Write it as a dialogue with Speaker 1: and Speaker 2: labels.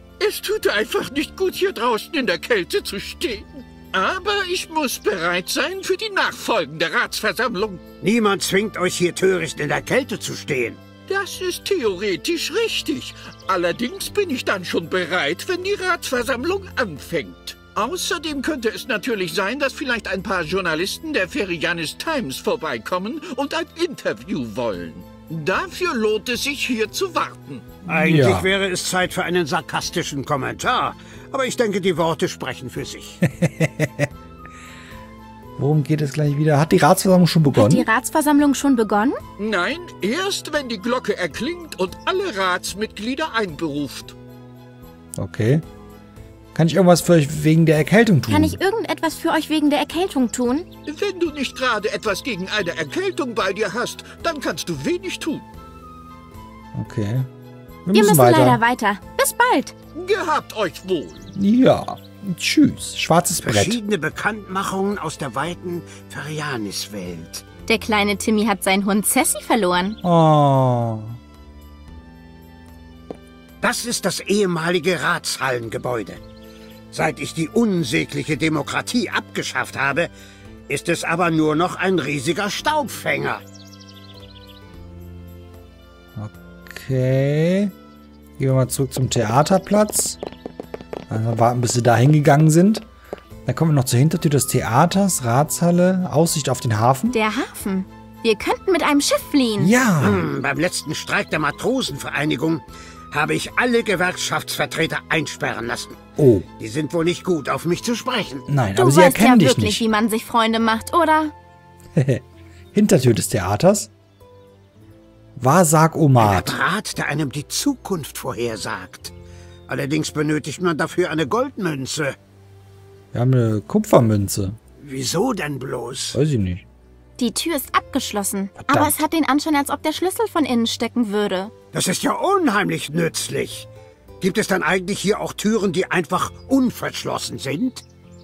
Speaker 1: Es tut einfach nicht gut, hier draußen in der Kälte zu stehen. Aber ich muss bereit sein für die nachfolgende Ratsversammlung.
Speaker 2: Niemand zwingt euch hier töricht in der Kälte zu stehen.
Speaker 1: Das ist theoretisch richtig. Allerdings bin ich dann schon bereit, wenn die Ratsversammlung anfängt. Außerdem könnte es natürlich sein, dass vielleicht ein paar Journalisten der Ferianis Times vorbeikommen und ein Interview wollen. Dafür lohnt es sich, hier zu warten.
Speaker 2: Eigentlich
Speaker 3: Ja.
Speaker 2: wäre es Zeit für einen sarkastischen Kommentar. Aber ich denke, die Worte sprechen für sich.
Speaker 3: Worum geht es gleich wieder? Hat die Ratsversammlung schon
Speaker 4: Hat die
Speaker 3: begonnen?
Speaker 4: Ratsversammlung schon begonnen?
Speaker 1: Nein, erst wenn die Glocke erklingt und alle Ratsmitglieder einberuft.
Speaker 3: Okay. Kann ich irgendwas für euch wegen der Erkältung tun?
Speaker 4: Kann ich irgendetwas für euch wegen der Erkältung tun?
Speaker 1: Wenn du nicht gerade etwas gegen eine Erkältung bei dir hast, dann kannst du wenig tun.
Speaker 3: Okay. Wir,
Speaker 4: Wir
Speaker 3: müssen
Speaker 4: müssen
Speaker 3: weiter.
Speaker 4: leider weiter. Bis bald.
Speaker 1: Gehabt euch wohl.
Speaker 3: Ja. Tschüss. Schwarzes Brett.
Speaker 2: Verschiedene Bekanntmachungen aus der weiten Ferianis-Welt.
Speaker 4: Der kleine Timmy hat seinen Hund Sassy verloren.
Speaker 3: Oh.
Speaker 2: Das ist das ehemalige Ratshallengebäude. Seit ich die unsägliche Demokratie abgeschafft habe, ist es aber nur noch ein riesiger Staubfänger.
Speaker 3: Okay. Gehen wir mal zurück zum Theaterplatz. Also warten, bis sie da hingegangen sind. Dann kommen wir noch zur Hintertür des Theaters, Ratshalle, Aussicht auf den Hafen.
Speaker 4: Der Hafen. Wir könnten mit einem Schiff fliehen.
Speaker 3: Ja.
Speaker 2: Hm, beim letzten Streik der Matrosenvereinigung habe ich alle Gewerkschaftsvertreter einsperren lassen.
Speaker 3: Oh,
Speaker 2: Die sind wohl nicht gut, auf mich zu sprechen.
Speaker 3: nein,
Speaker 4: Du
Speaker 3: aber sie
Speaker 4: weißt ja
Speaker 3: erkennen dich
Speaker 4: wirklich,
Speaker 3: nicht.
Speaker 4: wie man sich Freunde macht, oder?
Speaker 3: Hintertür des Theaters.
Speaker 2: Ein
Speaker 3: Wahrsagomat.
Speaker 2: Apparat, der einem die Zukunft vorhersagt. Allerdings benötigt man dafür eine Goldmünze.
Speaker 3: Wir haben eine Kupfermünze.
Speaker 2: Wieso denn bloß?
Speaker 3: Weiß ich nicht.
Speaker 4: Die Tür ist abgeschlossen.
Speaker 3: Verdammt.
Speaker 4: Aber es hat den Anschein, als ob der Schlüssel von innen stecken würde.
Speaker 2: Das ist ja unheimlich nützlich. Gibt es dann eigentlich hier auch Türen, die einfach unverschlossen sind?